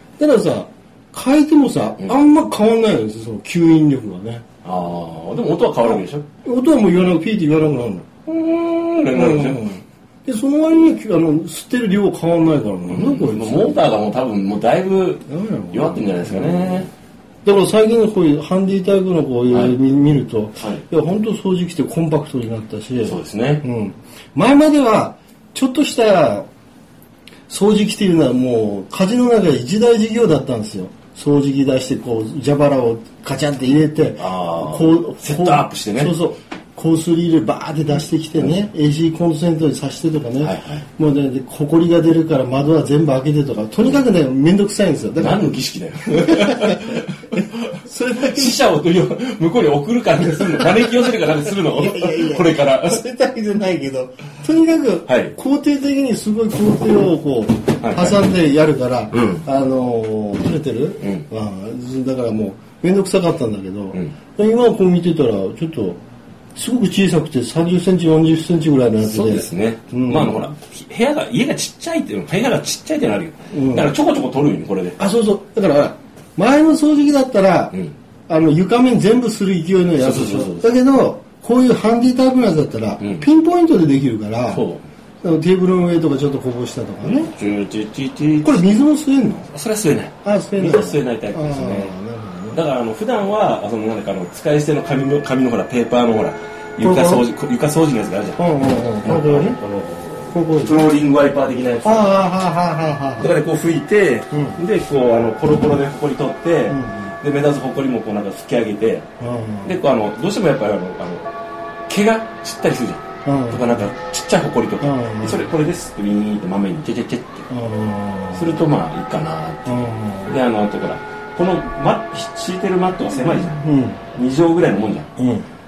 だからさ変えてもさ、あんま変わんないのよその吸引力がねああでも音は変わるわけでしょ音はもう言わなくピーって言わなくなるのうーんなるでしょでその割にあの吸ってる量変わんないからななんだこれモーターがもう多分もうだいぶ弱ってんじゃないですかねだから最近のこういうハンディタイプのこういう、はい見見ると、はいい、や本当掃除機ってコンパクトになったしそうですねうん、前まではちょっとした掃除機っていうのはもう家事の中で一大事業だったんですよ掃除機出してこう蛇腹をカチャンって入れてあーこうセットアップしてねそうそうコースリールバーって出してきてね、AC コンセントに挿してとかね、はいはいもうねで埃が出るから窓は全部開けてとかとにかくね面倒くさいんですよだから何の儀式だよそれだけ死者を向こうに送る感じするの招き寄せるかなんかするのいやいやこれ からそれだけじゃないけどとにかく、はい肯定的にすごい工程をこう、はいはい挟んでやるから、うんあのー取れてる、うあーだからもう面倒くさかったんだけど、ん今こう見てたらちょっとすごく小さくて3 0センチ4 0センチぐらいのやつでそうですね、うんまああのほら部屋が家がちっちゃいっていうの部屋がちっちゃいってのあるよ、うんだからちょこちょこ取るよねこれであそうそうだからほら前の掃除機だったら、うんあの床面全部する勢いのやつでしょそうそうそうそうだけどこういうハンディタイプのやつだったら、うんピンポイントでできるからそうあのテーブルの上とかちょっとこぼしたとかね、チューチューチューチューこれ水も吸えんのそれは吸えないあ吸えない水は吸えないタイプですねだからあの普段はそのなんかあの使い捨ての紙の紙のほらペーパーのほら床掃除床掃除のやつがあるじゃんああなるほどねうんうんうんこれねあのここフローリングワイパー的なやつああだはあはあはあはあからこう拭いて、うでこうあのコロコロでほこり取って、んで目立つほこりもこうなんか拭き上げてうんでこうあのどうしてもやっぱりあのあの毛が散ったりするじゃん、うんとかなんかちっちゃいほこりとか、うんでそれこれですってウィーンって豆にチェチェチェってあするとまあいいかなってあであのあとほらこのマ敷いてるマットが狭いじゃん、うんうん2畳ぐらいのもんじゃんうん